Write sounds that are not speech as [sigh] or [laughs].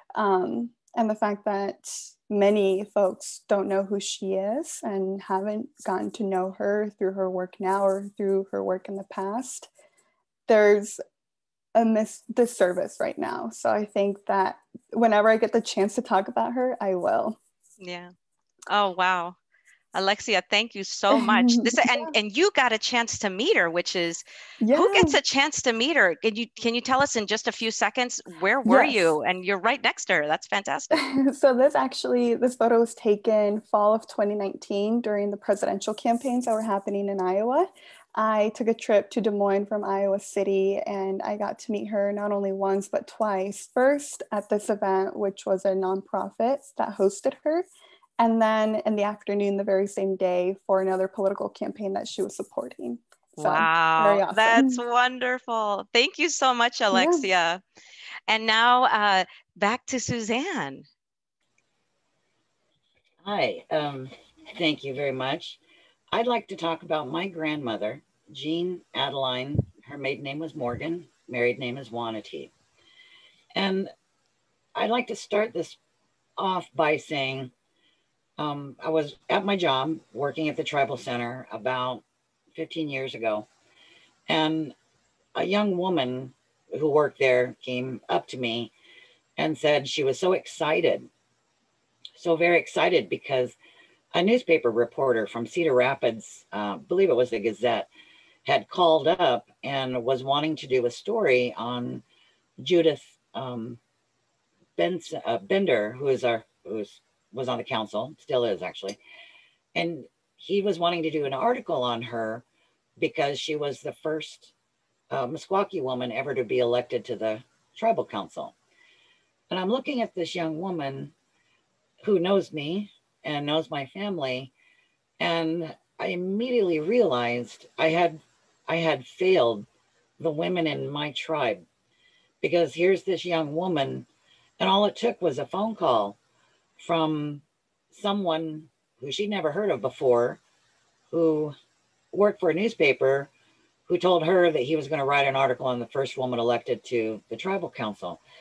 Um, and the fact that many folks don't know who she is and haven't gotten to know her through her work now or through her work in the past, there's a mis- disservice right now. So I think that whenever I get the chance to talk about her, I will. Yeah. Oh, wow. Alexia, thank you [laughs] so much. This and and you got a chance to meet her, which is yeah. who gets a chance to meet her? Can you can you tell us in just a few seconds where were yes. you? And you're right next to her. That's fantastic. [laughs] so this actually this photo was taken fall of 2019 during the presidential campaigns that were happening in Iowa. I took a trip to Des Moines from Iowa City and I got to meet her not only once but twice. First at this event, which was a nonprofit that hosted her and then in the afternoon the very same day for another political campaign that she was supporting. So, wow, awesome. that's wonderful. Thank you so much, Alexia. Yeah. And now uh, back to Suzanne. Hi, um, thank you very much. I'd like to talk about my grandmother, Jean Adeline. Her maiden name was Morgan, married name is Wanatee. And I'd like to start this off by saying um, I was at my job working at the tribal center about 15 years ago. And a young woman who worked there came up to me and said she was so excited, so very excited because a newspaper reporter from Cedar Rapids, uh, believe it was the Gazette, had called up and was wanting to do a story on Judith um, Benson, uh, Bender, who is our who's was on the council, still is actually. And he was wanting to do an article on her because she was the first uh, Meskwaki woman ever to be elected to the tribal council. And I'm looking at this young woman who knows me and knows my family. And I immediately realized I had I had failed the women in my tribe because here's this young woman and all it took was a phone call from someone who she'd never heard of before, who worked for a newspaper, who told her that he was going to write an article on the first woman elected to the tribal council.